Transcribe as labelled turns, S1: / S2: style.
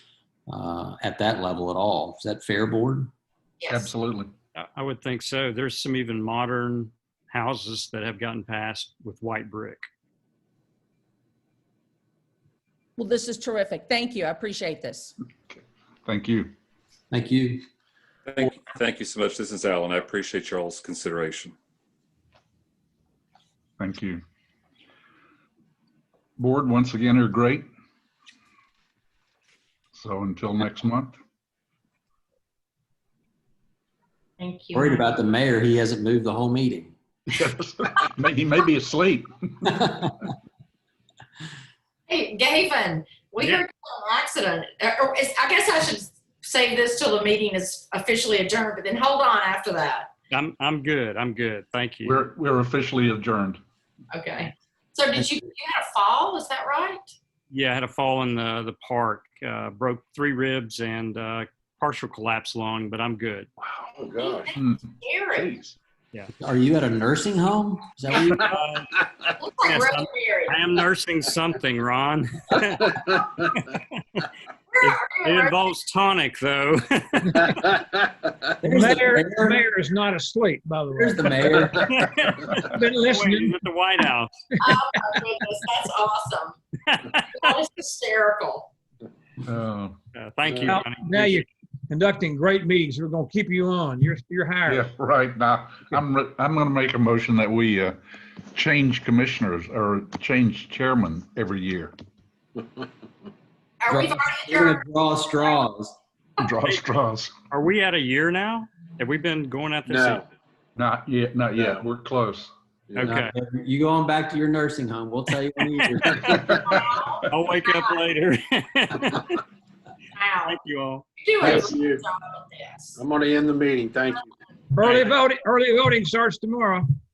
S1: uh, at that level at all. Is that fair, board?
S2: Yes.
S3: Absolutely.
S4: I- I would think so. There's some even modern houses that have gotten passed with white brick.
S5: Well, this is terrific. Thank you. I appreciate this.
S3: Thank you.
S1: Thank you.
S6: Thank, thank you so much. This is Alan. I appreciate y'all's consideration.
S3: Thank you. Board, once again, are great. So until next month,
S2: Thank you.
S1: Worried about the mayor, he hasn't moved the whole meeting.
S3: May- he may be asleep.
S2: Hey, Gavin, we
S4: Yeah.
S2: heard an accident. Uh, or is- I guess I should save this till the meeting is officially adjourned, but then hold on after that.
S4: I'm, I'm good. I'm good. Thank you.
S3: We're, we're officially adjourned.
S2: Okay. So did you, you had a fall? Is that right?
S4: Yeah, I had a fall in the, the park, uh, broke three ribs and uh, partial collapse lung, but I'm good.
S6: Oh, gosh.
S3: Hmm,
S2: Gary,
S3: geez.
S1: Are you at a nursing home? Is that what you?
S4: Uh,
S2: looks like
S4: Yes,
S2: Brother
S4: I'm-
S2: Gary.
S4: I am nursing something, Ron.
S2: Where are you?
S4: It involves tonic, though.
S1: There's the
S7: Mayor, the
S1: mayor.
S7: mayor is not asleep, by the way.
S1: There's the mayor.
S7: I've been listening.
S4: Wait, at the White House.
S2: Oh my goodness, that's awesome. That is hysterical.
S3: Uh,
S4: Uh, thank you.
S7: Now
S4: Ronnie.
S7: now you're conducting great meetings. We're going to keep you on. You're, you're hired.
S3: Yeah, right. Now, I'm, re- I'm going to make a motion that we uh, change commissioners or change chairman every year.
S2: Are we already
S1: You're
S2: adjourned?
S1: gonna draw straws.
S3: Draw straws.
S4: Are we at a year now? Have we been going at this?
S6: No.
S3: Not yet, not
S6: No.
S3: yet. We're close.
S4: Okay.
S1: Uh, You go on back to your nursing home. We'll tell you when you're.
S2: Wow,
S4: I'll wake up later. thank
S2: wow.
S4: you all.
S2: You do a
S8: Yes,
S2: great
S8: you.
S2: job at this.
S8: I'm going to end the meeting. Thank you.
S7: Early voting, early voting starts tomorrow.